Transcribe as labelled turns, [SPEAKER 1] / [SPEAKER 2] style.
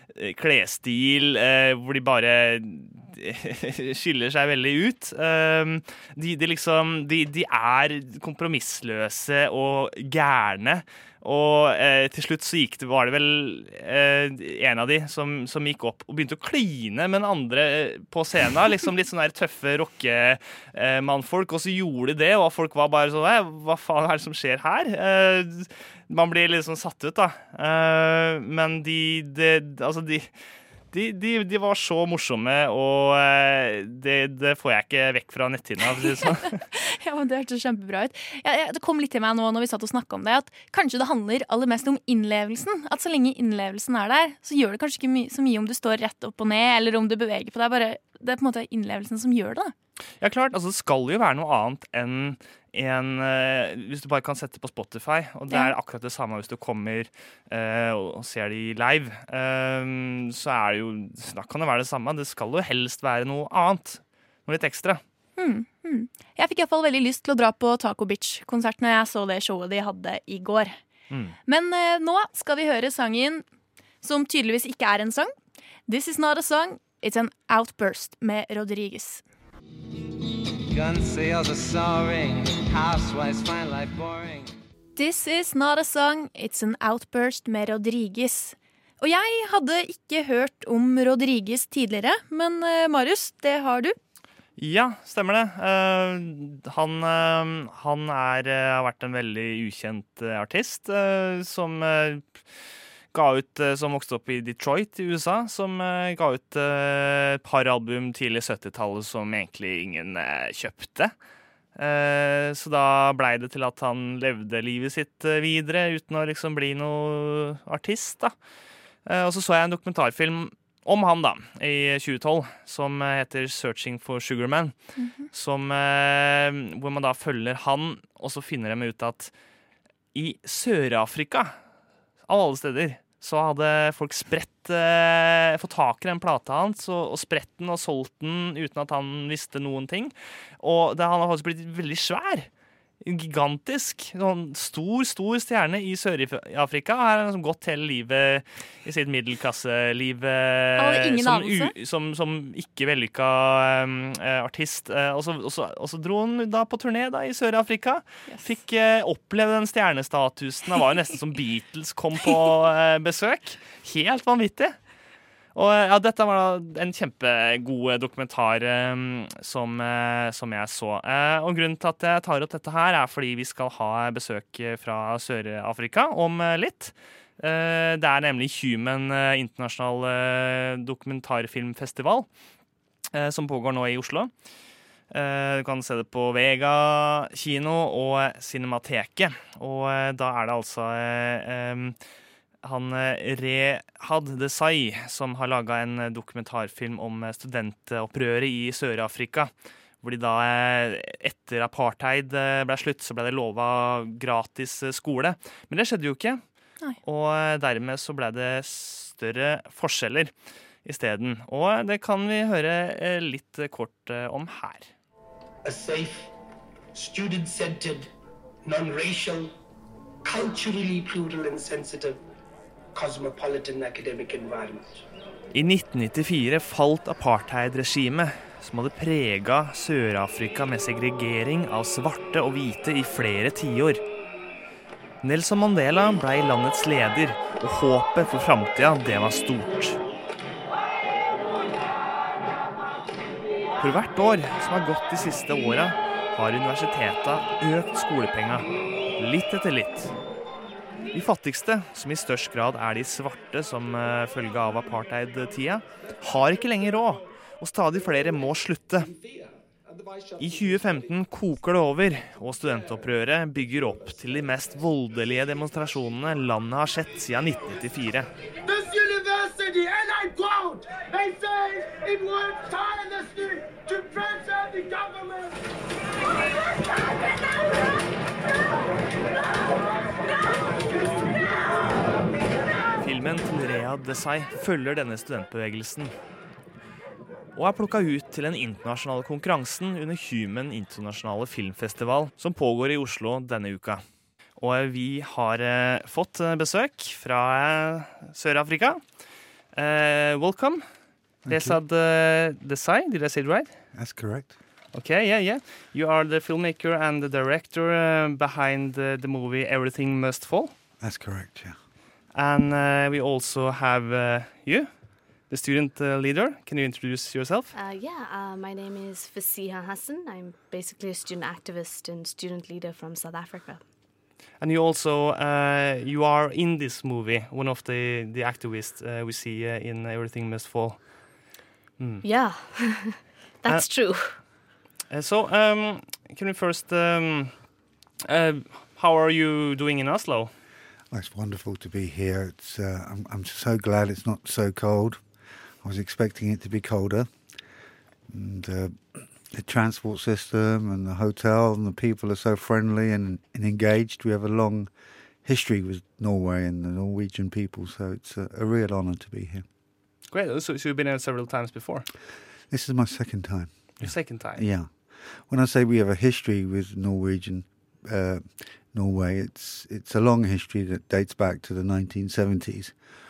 [SPEAKER 1] klesstil eh, hvor de bare skiller seg veldig ut. Um, de, de liksom de, de er kompromissløse og gærne. Og eh, til slutt så gikk det, var det vel eh, en av de som, som gikk opp og begynte å kline med den andre eh, på scenen. Liksom litt sånne der tøffe rockemannfolk. Og så gjorde de det, og folk var bare sånn Hva faen er det som skjer her? Eh, man blir sånn satt ut, da. Eh, men de, de Altså, de de, de, de var så morsomme, og eh, det, det får jeg ikke vekk fra netthinna. sånn.
[SPEAKER 2] Ja, men Det hørtes kjempebra ut. Ja, ja, det kom litt til meg nå når vi satt og snakka om det, at kanskje det handler aller mest om innlevelsen. At så lenge innlevelsen er der, så gjør det kanskje ikke my så mye om du står rett opp og ned, eller om du beveger på deg. Bare, det er på en måte innlevelsen som gjør det. da.
[SPEAKER 1] Ja, klart, altså Det skal jo være noe annet enn en, eh, hvis du bare kan sette på Spotify. Og det er akkurat det samme hvis du kommer eh, og, ser de live. Um, så er det jo Da kan det være det samme. Det skal jo helst være noe annet. Noe litt ekstra.
[SPEAKER 2] Jeg fikk iallfall veldig lyst til å dra på Taco Bitch-konsert når jeg så det showet de hadde i går.
[SPEAKER 1] Mm.
[SPEAKER 2] Men eh, nå skal vi høre sangen som tydeligvis ikke er en sang. This is not a song, it's an outburst med Rodriguez.
[SPEAKER 3] Gun sales are soaring, housewives find life boring.
[SPEAKER 2] This is not a song, it's an outburst med Rodriguez. Og jeg hadde ikke hørt om Rodriguez tidligere, men eh, Marius, det har du.
[SPEAKER 1] Ja, stemmer det. Eh, han eh, han er, har vært en veldig ukjent artist som ga ut eh, Som vokste opp i Detroit i USA. Som eh, ga ut eh, et par album tidlig 70-tallet som egentlig ingen kjøpte. Så da blei det til at han levde livet sitt videre uten å liksom bli noe artist, da. Og så så jeg en dokumentarfilm om han, da, i 2012, som heter 'Searching for Sugarman'. som, eh, hvor man da følger han, og så finner de ut at i Sør-Afrika, av alle steder, så hadde folk spredt eh, fått tak i den plata hans og, og spredt den og solgt den uten at han visste noen ting. Og det, han har faktisk blitt veldig svær. Gigantisk. Sånn stor, stor stjerne i Sør-Afrika. Her har han liksom gått hele livet i sitt middelklasseliv eh, som, som, som ikke vellykka um, artist. Og, så, og, så, og så dro han da på turné da, i Sør-Afrika. Fikk uh, oppleve den stjernestatusen. Han var jo nesten som Beatles kom på uh, besøk. Helt vanvittig. Og eh, ja, dette var da en kjempegod dokumentar um, som, uh, som jeg så. Uh, og grunnen til at jeg tar opp dette her, er fordi vi skal ha besøk eh, fra Sør-Afrika om uh, litt. Eh, det er nemlig Human eh, internasjonal eh, dokumentarfilmfestival eh, som pågår nå i Oslo. Eh, Du kan se det på Vega kino og Cinemateket. Og eh, da er det altså eh, han eh, Rehad Desai som har laga en eh, dokumentarfilm om eh, studentopprøret i Sør-Afrika. Hvor de da, etter apartheid ble slutt, så ble det lova gratis skole. Men det skjedde jo ikke.
[SPEAKER 2] Nei.
[SPEAKER 1] Og dermed så ble det større forskjeller isteden. Og det kan vi høre litt kort om her.
[SPEAKER 4] a safe, student centered, non racial, culturally plural and sensitive, cosmopolitan academic environment.
[SPEAKER 1] I 1994 falt apartheidregimet, som hadde prega Sør-Afrika med segregering av svarte og hvite i flere tiår. Nelson Mandela ble landets leder, og håpet for framtida, det var stort. For hvert år som har gått de siste åra, har universiteta økt skolepenga, litt etter litt. De fattigste, som i størst grad er de svarte som eh, følge av apartheid-tida, har ikke lenger råd, og stadig flere må slutte. I 2015 koker det over, og studentopprøret bygger opp til de mest voldelige demonstrasjonene landet har sett siden 1994.
[SPEAKER 4] This
[SPEAKER 1] til seg følger denne studentbevegelsen, og er plukka ut til den internasjonale konkurransen under Human internasjonale filmfestival, som pågår i Oslo denne uka. Og vi har eh, fått eh, besøk fra eh, Sør-Afrika. Eh, welcome. Resad eh, Desai, did I say it right?
[SPEAKER 5] That's correct.
[SPEAKER 1] Okay, yeah, yeah. You are the filmmaker and the director uh, behind the, the movie Everything Must Fall.
[SPEAKER 5] That's correct, yeah.
[SPEAKER 1] And uh, we also have uh, you, the student uh, leader. Can you introduce yourself?
[SPEAKER 6] Uh, yeah, uh, my name is Fasiha Hassan. I'm basically a student activist and student leader from South Africa.
[SPEAKER 1] And you also uh, you are in this movie, one of the the activists uh, we see uh, in Everything Must Fall. Hmm.
[SPEAKER 6] Yeah, that's true.
[SPEAKER 1] So, um, can we first, um, uh, how are you doing in Oslo?
[SPEAKER 5] Well, it's wonderful to be here. It's, uh, I'm, I'm so glad it's not so cold. I was expecting it to be colder. And uh, the transport system and the hotel and the people are so friendly and, and engaged. We have a long history with Norway and the Norwegian people, so it's a, a real honour to be here.
[SPEAKER 1] Great. So, so you've been here several times before.
[SPEAKER 5] This is my second time.
[SPEAKER 1] Your second time.
[SPEAKER 5] Yeah. when I say we have a history with Norwegian uh, Norway, it's it's a long history that dates back to the 1970s,